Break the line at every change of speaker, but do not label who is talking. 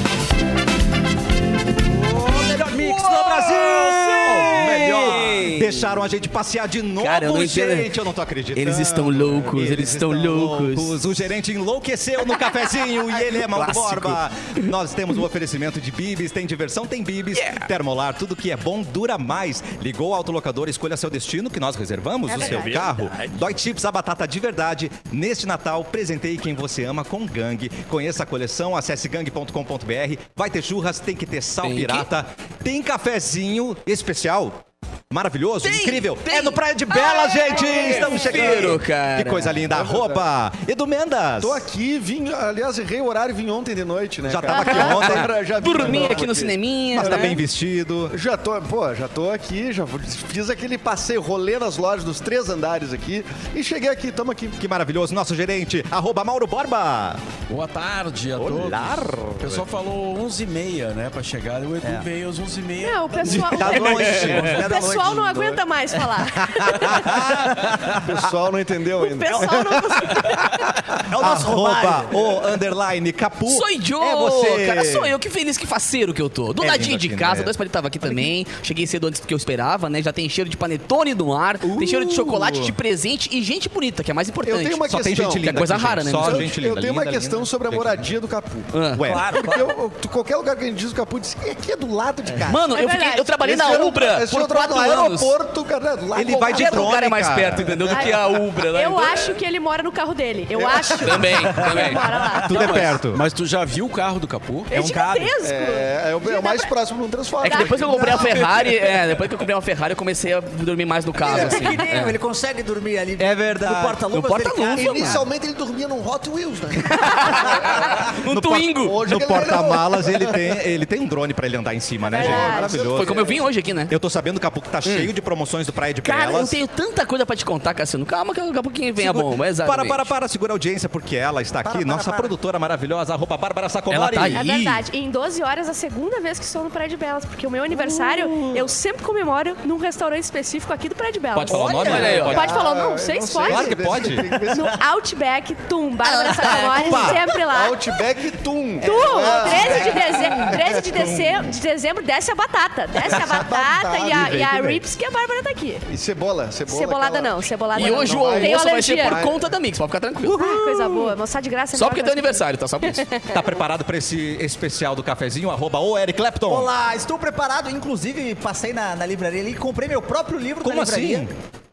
O melhor mix do Brasil! O melhor! Deixaram a gente passear de novo,
Cara, eu não entendo.
gente. Eu não tô acreditando.
Eles estão loucos, eles estão loucos.
O gerente enlouqueceu no cafezinho e ele é Mauro Borba. Nós temos o oferecimento de bibis, tem diversão, tem bibis. Termolar, tudo que é bom dura mais. Ligou o autolocador, escolha seu destino que nós reservamos,
É
o seu carro. Dói Chips, a batata de verdade. Neste Natal, presenteie quem você ama com gangue. Conheça a coleção, acesse gangue.com.br. Vai ter churras, tem que ter sal
Tem que-
pirata. Tem cafezinho especial. Maravilhoso,
Tem,
incrível.
tem. Ah,
É no Praia de Bela, gente! Estamos chegando.
prefiro, cara. É
Que coisa linda. Arroba Edu Mendas.
Tô aqui, vim, aliás, errei o horário, vim ontem de noite, né?
Já
cara?
tava aqui ontem.
Agora já vim de
Dormir
novo
aqui no cineminha.
Mas tá
né?
bem vestido.
Já tô, pô, já tô aqui, já fiz aquele passeio, rolê nas lojas dos três andares aqui e cheguei aqui, Então, tamo aqui.
Que maravilhoso. Nosso gerente, arroba Mauro Borba.
Boa tarde a
Olá.
todos. O pessoal falou 11h30, né, pra chegar. O
É.
Edu veio às 11h30.
Não, É, o pessoal,
Tá longe.
o pessoal não aguenta mais falar.
O pessoal não entendeu
O
ainda.
pessoal não
É o nosso arroba o underline Capu.
Sou eu,
É você.
cara, sou eu, que feliz, que faceiro que eu tô. Do
É
ladinho
lindo
de
aqui,
casa,
né?
dois palitos tava aqui também. Cheguei cedo antes do que eu esperava, né? Já tem cheiro de panetone no ar, tem cheiro de chocolate, de presente e gente bonita, que é mais importante.
Eu tenho uma
Só tem
questão.
gente linda.
Que é coisa
aqui, gente.
rara, né?
Só
Mas-
gente
Então, eu
linda.
tenho uma
linda,
questão
linda.
sobre a moradia do Capu.
Ah.
Ué,
Porque eu- eu- qualquer lugar que a gente diz o Capu diz que aqui é do lado de casa.
Mano,
É
eu, fiquei,
verdade.
eu trabalhei na
Esse ano-
Ubra
esse é ano
por
eu tava
quatro
no
anos.
aeroporto, cara, né, lá
Ele
em
vai de
Qualquer
drone,
lugar é mais
cara.
perto, entendeu? Do que a Ubra. né?
Eu acho que ele mora no carro dele. Eu acho.
Também, também.
Ele mora lá.
Tudo é perto.
Mas tu já viu o carro do Capu?
É, gigantesco.
É, é o, é o mais próximo de um
É
Transformer.
que depois que eu comprei a Ferrari, é, depois que eu comprei uma Ferrari, eu comecei a dormir mais no carro,
Ele é
assim.
pequenininho, ele consegue dormir ali.
É verdade.
No
No
porta-luvas.
porta-luvas,
dele, cara.
mano.
Inicialmente ele dormia num Hot Wheels, né?
No Twingo.
Hoje
No
ele-
porta-malas ele tem, ele tem um drone pra ele andar em cima, né, gente?
Verdade.
Maravilhoso.
Foi como eu vim hoje aqui, né?
Eu tô sabendo, Capu, que tá cheio de promoções do Praia de
Cara, eu
Belas.
tenho tanta coisa pra te contar, Cassiano. Calma que daqui a pouquinho vem a
Segura-
bomba. Exato.
Para, para, para, segura a audiência, porque ela está aqui,
para,
nossa
para.
produtora maravilhosa, arroba Bárbara
Ela
Sacomori.
tá
É
aí.
verdade. E em 12 horas, a segunda vez que estou no Praia de Belas, porque o meu aniversário eu sempre comemoro num restaurante específico aqui do Praia de Belas.
Pode falar o nome?
olha aí, ó.
Pode falar o nome? Não sei Ah.
Eu
se pode.
Claro que pode.
Ah, Tem que ver se-
No Outback Tum, Bárbara Sacomori, sempre lá.
Outback Tum.
Tu, 13 de dezembro, 13 de dezembro, de dezembro desce a batata. Desce a batata e a, e a Rips, que a Bárbara tá aqui.
E cebola, cebola.
Cebolada
aquela-
não, cebolada
E
não.
hoje o
Tenho
almoço vai ser
alergia.
por conta da Mix, pode ficar tranquilo.
Ah, coisa boa, moçada de graça. é
Só
melhor
porque é
que
teu
nós.
aniversário, tá? Só por isso.
Tá preparado pra esse especial do cafezinho? Arroba o Eric Clapton.
Olá, estou preparado. Inclusive, passei na, na livraria ali e comprei meu próprio livro
Como
na livraria.
assim?